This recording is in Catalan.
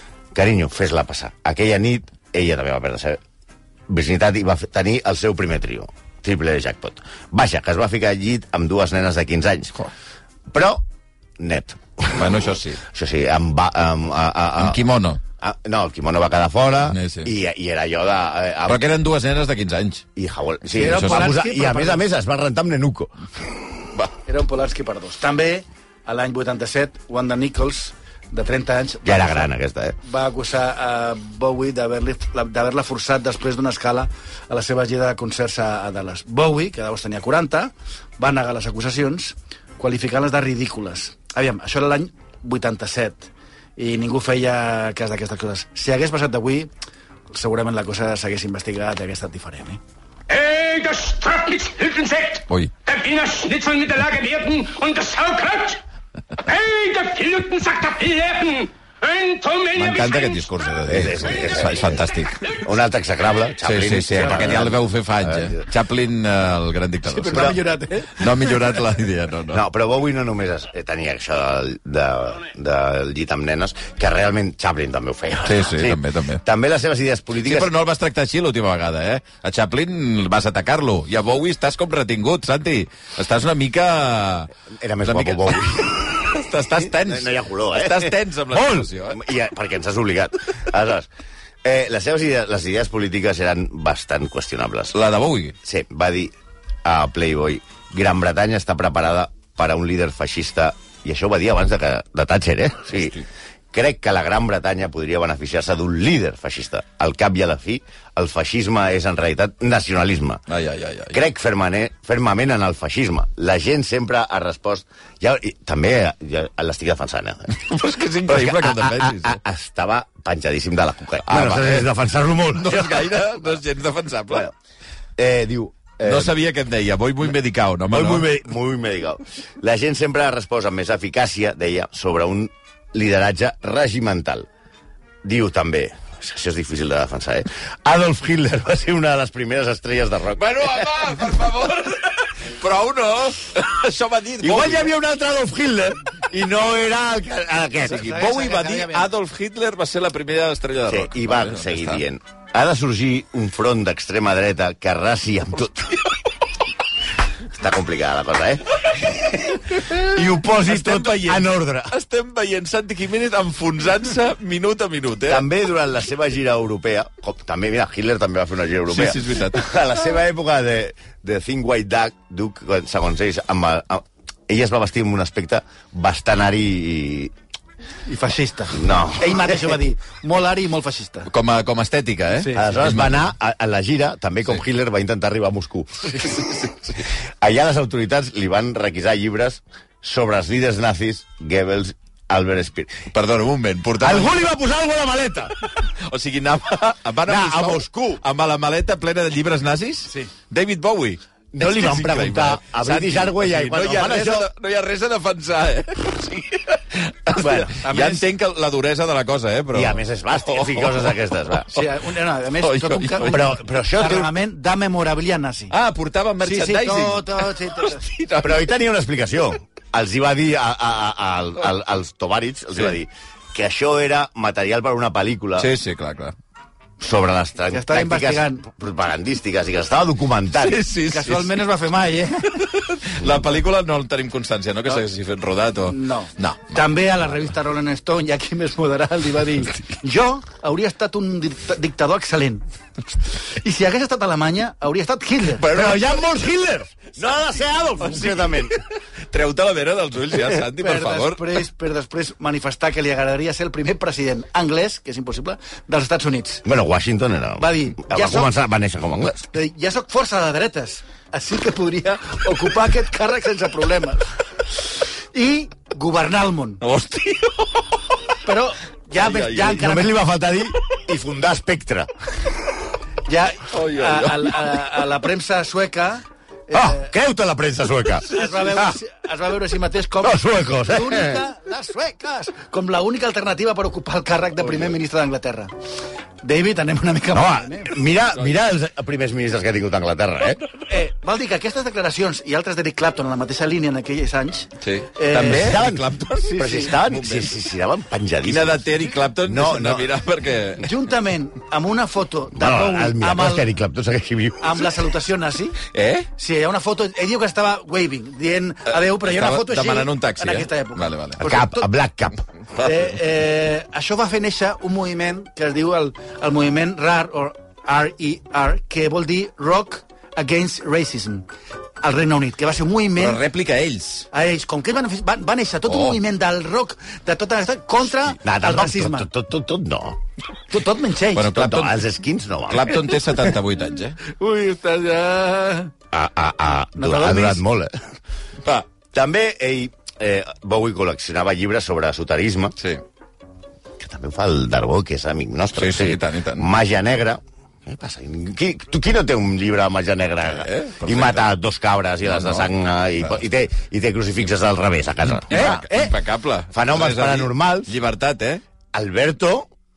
carinyo, fes-la passar. Aquella nit, ella també va perdre la seva Virginitat i va fer- tenir el seu primer trio, triple jackpot. Baixa, que es va ficar al llit amb dues nenes de 15 anys. Però, net. Bueno, això sí. Això sí, amb... Ba, amb, a, a, a, Amb kimono. A, no, el kimono va quedar fora Sí, sí. i, i era allò de... Eh, amb- Ah, Però que eren dues nenes de 15 anys. I, Howell, sí, Era això es va Polanski, posar, I a però més a perdó. més es va rentar amb Nenuco. Era un Polanski per dos. També, a l'any 87, Wanda Nichols, de 30 anys... Ja era gran, aquesta, eh? va acusar a Bowie d'haver-li- d'haver-la forçat després d'una escala a la seva gira de concerts a a Dallas. Bowie, que llavors tenia 40, va negar les acusacions, qualificant-les de ridícules. Aviam, això era l'any 87, i ningú feia cas d'aquestes coses. Si hagués passat d'avui, segurament la cosa s'hagués investigat i hagués estat diferent. Eh? Ey, Äh, das Straflichthilfensekt! Ui. Der Wiener Schnitzel mit der Lagerierten und das Sauerkraut! Ey, der Filuten sagt der Fileten! Ein Tomel, M'encanta aquest discurs, he de dir. És- és- És, és fantàstic. Un altre execrable, Sí, Chaplin. Ah, sí, sí, aquest ja el veu fer fa anys, eh? Chaplin, eh, el gran dictador. Sí, Però ha millorat, eh? No ha millorat la idea, no, no. No, però Bowie no només es, eh, tenia això del, de, del llit amb nenes, que realment Chaplin també ho feia. Sí, sí, també, també. També les seves idees Sí, polítiques... però no el vas tractar així l'última vegada, eh? A Chaplin vas atacar-lo, i a Bowie estàs com retingut, Santi. Estàs una mica... Era més una guapo Bowie. Estàs tens. No, no hi ha color, eh? Estàs tens amb la Molt! situació, eh? I, eh, perquè ens has obligat. Aleshores, eh, les seves idees, les idees polítiques eren bastant qüestionables. La de Bowie. Sí, va dir a Playboy Gran Bretanya està preparada per a un líder feixista i això ho va dir abans de, que, de Thatcher, eh? O sigui, crec que la Gran Bretanya podria beneficiar-se d'un líder feixista. Al cap i a la fi, el feixisme és en realitat nacionalisme. Ai, ai, ai. ai. Crec fermane- fermament en el feixisme. La gent sempre ha respost... Ja, i, també ja, l'estic defensant, eh? Però és que és increïble que el defensis, a, eh? a, a, estava penjadíssim de la cuca. Ah, va. defensar-lo molt. No és gaire, no és gens defensable. Bueno, eh, diu... Eh, No sabia què em deia, voy muy medicao, no, home, Muy, no. muy, me- muy medical. La gent sempre resposa amb més eficàcia, deia, sobre un lideratge regimental. Diu també, és que això és difícil de defensar, eh? Adolf Hitler va ser una de les primeres estrelles de rock. Bueno, home, per favor. Prou, no? Això m'ha dit Igual hi Bowie. havia un altre Adolf Hitler i no era el, que- aquest. I Bowie va dir Adolf Hitler va ser la primera estrella de Sí, rock. I va Vale, doncs seguir ja està. dient. Ha de sorgir un front d'extrema dreta que raci amb tot. Està complicada la cosa, eh? I ho posi Estem tot veient. en ordre. Estem veient Santi Jiménez enfonsant-se minut a minut, eh? També durant la seva gira europea, com, també, mira, Hitler també va fer una gira europea. sí, és veritat. A la seva època de, de Think White Duck, Duke, quan- segons ells, amb el, amb, ell es va vestir amb un aspecte bastant ari i... I feixista. No. Ell mateix ho va dir. Molt ari i molt feixista. Com a, com a estètica, eh? Sí. Aleshores va anar a, a la gira, també com sí. Hitler va intentar arribar a Moscou. Sí, sí, sí. Allà les autoritats li van requisar llibres sobre els líders nazis, Goebbels, Albert Speer. Perdona, un moment. Portava... Algú li va posar alguna a la maleta! O sigui, anava, va anar Anar a Moscou. amb la maleta plena de llibres nazis? Sí. David Bowie? No És li que van és increïble. preguntar a Santi, British Airways, o sigui, i quan no, hi ha fan res això- a, no hi ha res a defensar, eh? O sigui, Bueno, bueno, a ja més- entenc que la duresa de la cosa, eh? Però... I a més és bàstic, i coses d'aquestes, va. Sí, eh, un, no, a més, Oi, tot oi, un, ca- oi. un Però, però això té un... carregament de memorabilia nazi. Ah, portava sí, sí, merchandising. tot, tot, sí, tot. Mira, Però ell tenia una explicació. Els hi va dir a, a, a, a, als Tovarits, els sí. hi va dir que això era material per a una pel·lícula Sí, sí, clar, clar. sobre les tra- Que estava investigant. tàctiques propagandístiques i que estava documentant. Sí, sí, sí, Casualment es va fer mai, eh? sí. La pel·lícula no en tenim constància, no? Que s'hagués fet rodat o... No. No. També a la revista Rolling Stone, ja qui més moderat li va dir jo hauria estat un dict- dictador excel·lent. I si hagués estat a Alemanya, hauria estat Hitler. Però, però hi ha molts Hitlers! No ha de ser Adolf, concretament. Treu-te la vena dels ulls ja, Santi, per, favor. Després, per després manifestar que li agradaria ser el primer president anglès, que és impossible, dels Estats Units. Bueno, Washington era... Va dir, Va, ja ja som- començar, va néixer com a anglès. Va dir, Ja sóc força de dretes, així que podria ocupar aquest càrrec sense problemes. I governar el món. Hòstia, Però ja, Ai, més, ai, ja ai. encara Només li va faltar dir i fundar Espectre. ja Oi, oi, oi. a, a, a, a la premsa sueca Ah, creu-te la premsa sueca! Ah. es va veure, si- es va veure a si Ah, mateix com Los suecos, eh? l'única, les sueques, com l'única alternativa per ocupar el càrrec de primer ministre d'Anglaterra. David, anem una mica... No, malament, home, mira, mira els primers ministres que ha tingut Anglaterra, eh? Eh, val dir que aquestes declaracions i altres d'Eric Clapton en la mateixa línia en aquells anys... Sí. Eh, També? Estaven- Eric Clapton? Sí, Però si estaven, sí, sí, sí, anaven Quina penjadíssims. edat té Eric Clapton? No, No, no, no. mirar perquè... Juntament amb una foto de Bueno, Bowie el amb, miracle és que el, Eric Clapton segueixi viu. amb la salutació nazi... Eh? Sí, hi ha una foto... Ell diu que estava waving, dient adeu, però hi ha una Estava foto així... demanant un taxi, en eh? aquesta època. Vale, vale. A cap, a Black Cap. Eh, eh, això va fer néixer un moviment que es diu el, el moviment RAR, o R-E-R, que vol dir Rock Against Racism, al Regne Unit, que va ser un moviment... Però rèplica a ells. a ells, com que ells van, van, va néixer tot oh. Oh. un moviment del rock de tota l'estat contra No, el tampoc, racisme. Tot, tot, tot, tot no. Tot, tot menys ells. Bueno, Bueno, Tot, Clapton- no. Els skins no, home. Clapton té 78 anys, eh? Ui, està ja... Ah, ah, ah, No dura- ha t'adonis? durat molt, eh? Va, També ell, eh, Bowie col·leccionava llibres sobre esoterisme, sí. que també ho fa el Darbó, que és amic nostre. Sí, sí, i tant, i tant. Màgia negra. Què passa? Qui, tu, qui no té un llibre de màgia negra Eh, eh? perfecte. i mata dos cabres i les No, no. desagna i, Clar. i, té, i té crucifixes al revés a casa? Eh? Impecable. Fenòmens Res a dir. paranormals. Llibertat, eh? Alberto